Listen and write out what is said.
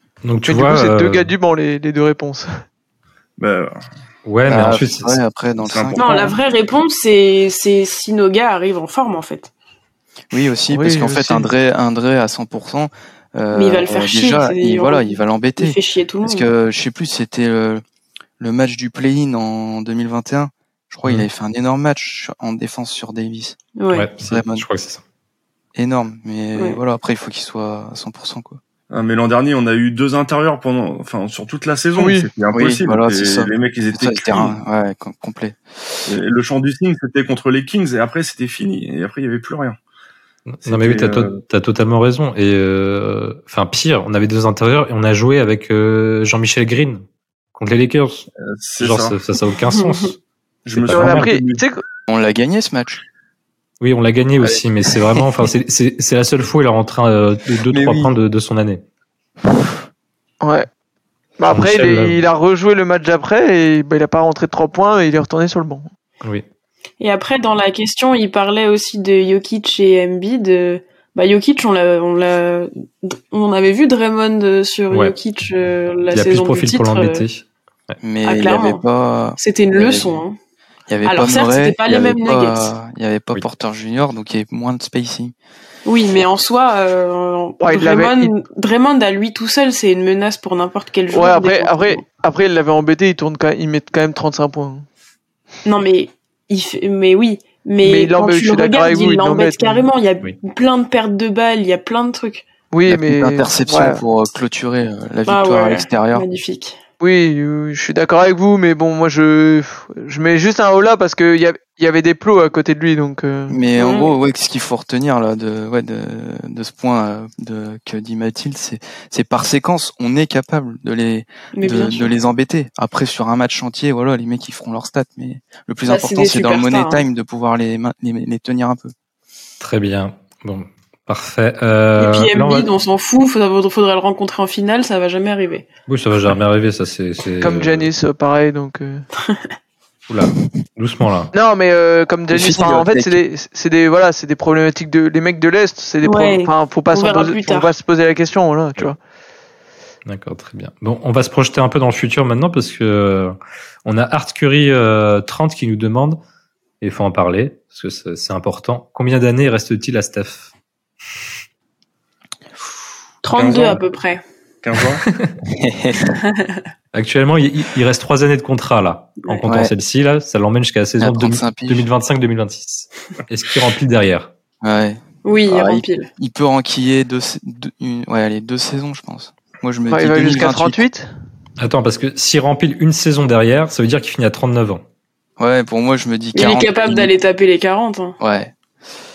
donc tu Mais vois. du coup, c'est euh, deux gars du banc les, les deux réponses. Bah, Ouais, mais Ah, ensuite, c'est- ouais, après, dans le c'est 5. important. Non, la vraie réponse, c'est c'est si nos gars arrivent en forme, en fait. Oui, Oui, aussi, parce qu'en fait, aussi. André, André à 100%, euh, Mais il va le faire déjà, chier, c'est- il, voilà, il va Il l'embêter. fait chier tout le Parce monde. que je sais plus, c'était le, le match du play-in en 2021. Je crois Mhm. qu'il Hmm. avait fait un énorme match en défense sur Davis. Ouais. ouais, si, Vraiment. je crois que c'est ça. Énorme. Mais Ouais. voilà, après, il faut qu'il soit à 100%, quoi. Ah, mais l'an dernier, on a eu deux intérieurs pendant, enfin, sur toute la saison. Oui. C'était impossible. voilà, Et c'est ça. Les mecs, ils Ça, étaient le terrain, ouais, com- complet. clean. Et Le champ du signe, c'était contre les Kings, et après, c'était fini. Et après, il y avait plus rien. Non, mais oui, t'as C'était, to- euh, t'as totalement raison. Et euh, enfin, pire, on avait deux intérieurs et on a joué avec euh, Jean-Michel Green contre les Lakers. Euh, C'est Genre, ça. ça, ça, ça a aucun sens. Je me c'est Et on souviens a vraiment pris, que- tu sais que- On l'a gagné, ce match. Oui, on l'a gagné aussi, mais c'est vraiment, enfin, c'est- c'est c'est la seule fois où il a rentré euh, deux, deux, Mais trois oui. points de, de son année. Ouais. Bah après, il, Jean-Michel, est- euh, il a rejoué le match d'après et bah, il a pas rentré de 3 points et il est retourné sur le banc. Oui. Et après, dans la question, il parlait aussi de Jokic et Embiid. De... Bah, Jokic, on l'a, on l'a, on avait vu Draymond sur Ouais. Jokic euh, la il a plus de saison du profil titre. pour euh, l'embêter. Mais Ah, il clairement. avait pas, C'était une Il y avait- leçon. Hein. il y avait Alors, pas certes, Murray, c'était pas il y les avait mêmes pas- Il y avait pas Oui. Porter Junior, donc il y avait moins de spacing. Oui, mais en soi, euh, Ouais, il l'avait- Draymond, Draymond à lui tout seul, c'est une menace pour n'importe quel joueur. Ouais, après, défensivement. après, après, il l'avait embêté, il tourne quand même, il met quand même 35 points. Non, mais il fait, mais oui, mais, Mais il quand l'embête, je tu suis le d'accord regardes, avec vous, il il l'embête l'embête. carrément. Il y a Oui. plein de pertes de balles, il y a plein de trucs Oui, la mais. interception ouais. pour euh, clôturer euh, la Ah victoire à ouais. l'extérieur. magnifiques. Oui, euh, je suis d'accord avec vous, mais bon, moi je. Je mets juste un haut là parce qu'il y, a- il y avait des plots à côté de lui, donc. euh, Mais en Mm. gros, ouais, ce qu'il faut retenir là de, ouais, de, de ce point euh, de, que dit Mathilde, c'est, c'est par séquence, on est capable de les, Mais bien de, sûr. de les embêter. Après, sur un match entier, voilà, les mecs ils feront leurs stats, mais le plus Bah, c'est important, des c'est dans le money superstars, hein. time de pouvoir les, main- les, les tenir un peu. Très bien. Bon, parfait. Euh, Et puis là, on va- Embiid, on s'en fout, faudra, faudra le rencontrer en finale, ça va jamais arriver. Oui, ça va jamais arriver, ça c'est. c'est- Comme Janice, euh, pareil, donc. euh. Oula, doucement là. Non, mais euh, comme Janice, fini enfin, en leur fait, c'est des, c'est des, voilà, c'est des problématiques de, les mecs de l'Est, c'est des, pro- Ouais. enfin, faut pas On s'en verra poser- plus faut tard. pas se poser la question, là, tu vois. D'accord, très bien. Bon, on va se projeter un peu dans le futur maintenant parce que euh, on a Art Curry euh, 30 qui nous demande, et il faut en parler parce que c'est c'est important. Combien d'années reste-t-il à Steph 32 ans. à peu près. 15 ans. Actuellement, il, il- il reste trois années de contrat là, en Ouais. comptant Ouais. celle-ci là, ça l'emmène jusqu'à la saison À 35 piges. 2025-2026. Est-ce qu'il remplit derrière Ouais. Oui, il Ah, il- rempile. Il peut enquiller deux, sa- deux, une- ouais, allez, deux saisons, je pense. Moi, je me Enfin, dis il va jusqu'à 2028. 38 Attends, parce que s'il remplit une saison derrière, ça veut dire qu'il finit à 39 ans. Ouais, pour moi, je me dis Il 40. est capable d'aller taper les 40. hein. Ouais.